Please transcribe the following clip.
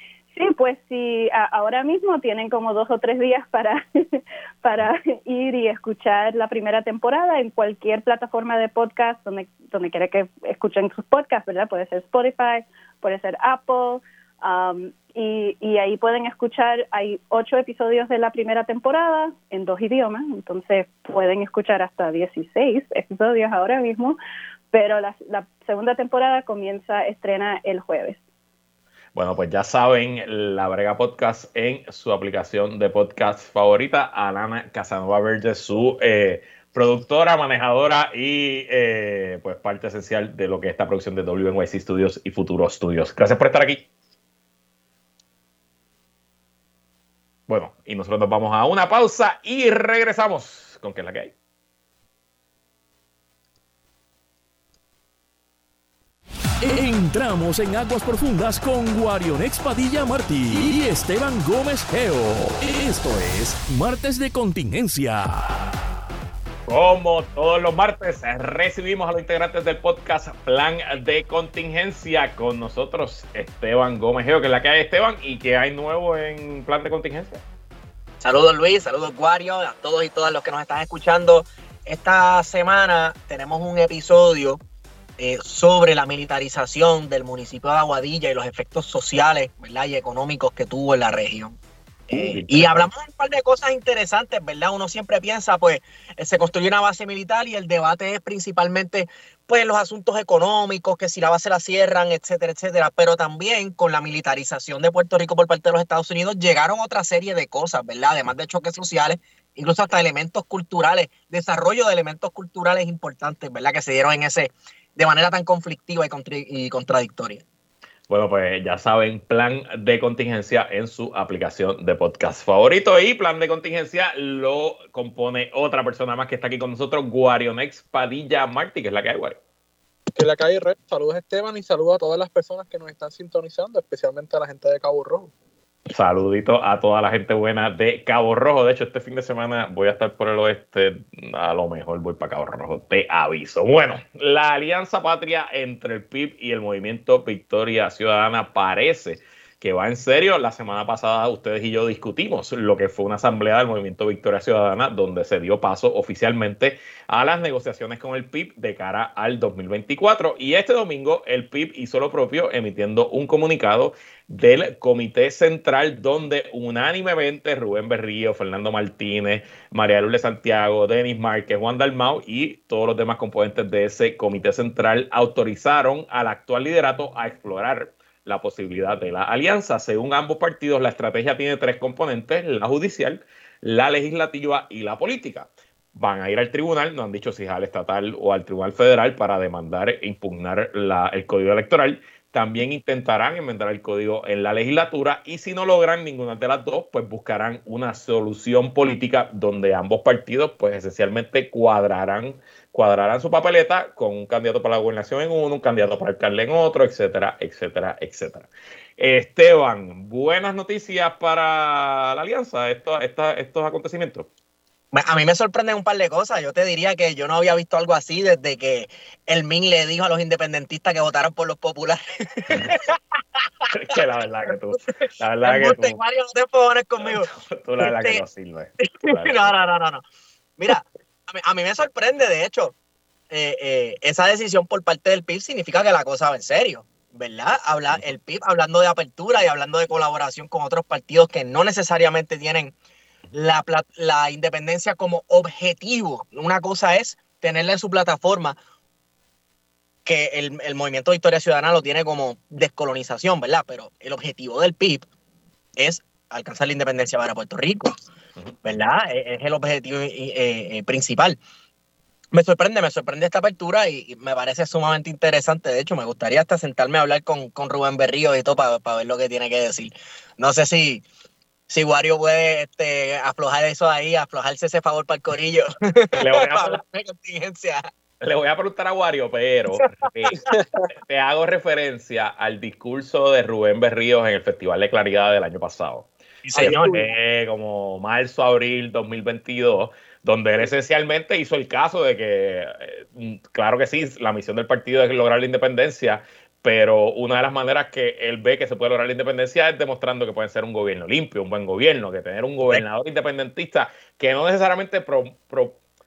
Sí, pues sí, ahora mismo tienen como dos o tres días para, para ir y escuchar la primera temporada en cualquier plataforma de podcast donde, donde quiera que escuchen sus podcasts, ¿verdad? Puede ser Spotify, puede ser Apple, um, y, y ahí pueden escuchar, hay ocho episodios de la primera temporada en dos idiomas, entonces pueden escuchar hasta 16 episodios ahora mismo, pero la, la segunda temporada comienza, estrena el jueves. Bueno, pues ya saben, la Brega Podcast en su aplicación de podcast favorita, Alana Casanova Verde, su eh, productora, manejadora y eh, pues parte esencial de lo que es esta producción de WNYC Studios y Futuro Studios. Gracias por estar aquí. Bueno, y nosotros nos vamos a una pausa y regresamos con qué es la que hay. Entramos en aguas profundas con Guarionex Padilla Martí y Esteban Gómez Geo. Esto es Martes de Contingencia. Como todos los martes, recibimos a los integrantes del podcast Plan de Contingencia con nosotros, Esteban Gómez Geo, que es la que hay Esteban y que hay nuevo en Plan de Contingencia. Saludos Luis, saludos Guario, a todos y todas los que nos están escuchando. Esta semana tenemos un episodio eh, sobre la militarización del municipio de Aguadilla y los efectos sociales ¿verdad? y económicos que tuvo en la región. Eh, y hablamos de un par de cosas interesantes, ¿verdad? Uno siempre piensa, pues, eh, se construye una base militar y el debate es principalmente, pues, los asuntos económicos, que si la base la cierran, etcétera, etcétera. Pero también con la militarización de Puerto Rico por parte de los Estados Unidos llegaron otra serie de cosas, ¿verdad? Además de choques sociales, incluso hasta elementos culturales, desarrollo de elementos culturales importantes, ¿verdad? Que se dieron en ese, de manera tan conflictiva y, contradictoria. Bueno, pues ya saben, plan de contingencia en su aplicación de podcast favorito. Y plan de contingencia lo compone otra persona más que está aquí con nosotros, Guarionex Padilla Martí, que es la que hay, Guario. Que es la que hay, Saludos, Esteban, y saludos a todas las personas que nos están sintonizando, especialmente a la gente de Cabo Rojo. Saludito a toda la gente buena de Cabo Rojo. De hecho, este fin de semana voy a estar por el oeste. A lo mejor voy para Cabo Rojo. Te aviso. Bueno, la alianza patria entre el PIB y el movimiento Victoria Ciudadana parece que va en serio. La semana pasada ustedes y yo discutimos lo que fue una asamblea del Movimiento Victoria Ciudadana donde se dio paso oficialmente a las negociaciones con el PIB de cara al 2024. Y este domingo el PIB hizo lo propio emitiendo un comunicado del Comité Central donde unánimemente Rubén Berrío, Fernando Martínez, María Lourdes Santiago, Denis Márquez, Juan Dalmau y todos los demás componentes de ese Comité Central autorizaron al actual liderato a explorar la posibilidad de la alianza. Según ambos partidos, la estrategia tiene tres componentes, la judicial, la legislativa y la política. Van a ir al tribunal, no han dicho si es al estatal o al tribunal federal para demandar e impugnar el código electoral. También intentarán enmendar el código en la legislatura y si no logran ninguna de las dos, pues buscarán una solución política donde ambos partidos pues esencialmente cuadrarán cuadrarán su papeleta con un candidato para la gobernación en uno, un candidato para alcalde en otro, etcétera, etcétera, etcétera. Esteban, buenas noticias para la alianza, estos, estos acontecimientos. A mí me sorprenden un par de cosas. Yo te diría que yo no había visto algo así desde que el MIN le dijo a los independentistas que votaron por los populares. que la verdad que tú. La verdad que tú. Mario, no te pones conmigo. Tú, la verdad que no sirve. no, no, no, no. Mira, a mí, me sorprende, de hecho, eh, eh, esa decisión por parte del PIB significa que la cosa va en serio, ¿verdad? Habla, el PIB hablando de apertura y hablando de colaboración con otros partidos que no necesariamente tienen la, la independencia como objetivo. Una cosa es tenerla en su plataforma, que el, el movimiento Victoria Ciudadana lo tiene como descolonización, ¿verdad? Pero el objetivo del PIB es alcanzar la independencia para Puerto Rico. ¿verdad? E, es el objetivo eh, eh, principal. Me sorprende, me sorprende esta apertura y, me parece sumamente interesante. De hecho, me gustaría hasta sentarme a hablar con, con Rubén Berrío y todo para ver lo que tiene que decir. No sé si, si Wario puede este, aflojar eso ahí, aflojarse ese favor para el corillo. Le voy a, le voy a preguntar a Wario, pero te, hago referencia al discurso de Rubén Berríos en el Festival de Claridad del año pasado. Sí, señor. como marzo, abril 2022, donde él esencialmente hizo el caso de que, eh, claro que sí, la misión del partido es lograr la independencia, pero una de las maneras que él ve que se puede lograr la independencia es demostrando que puede ser un gobierno limpio, un buen gobierno, que tener un gobernador independentista que no necesariamente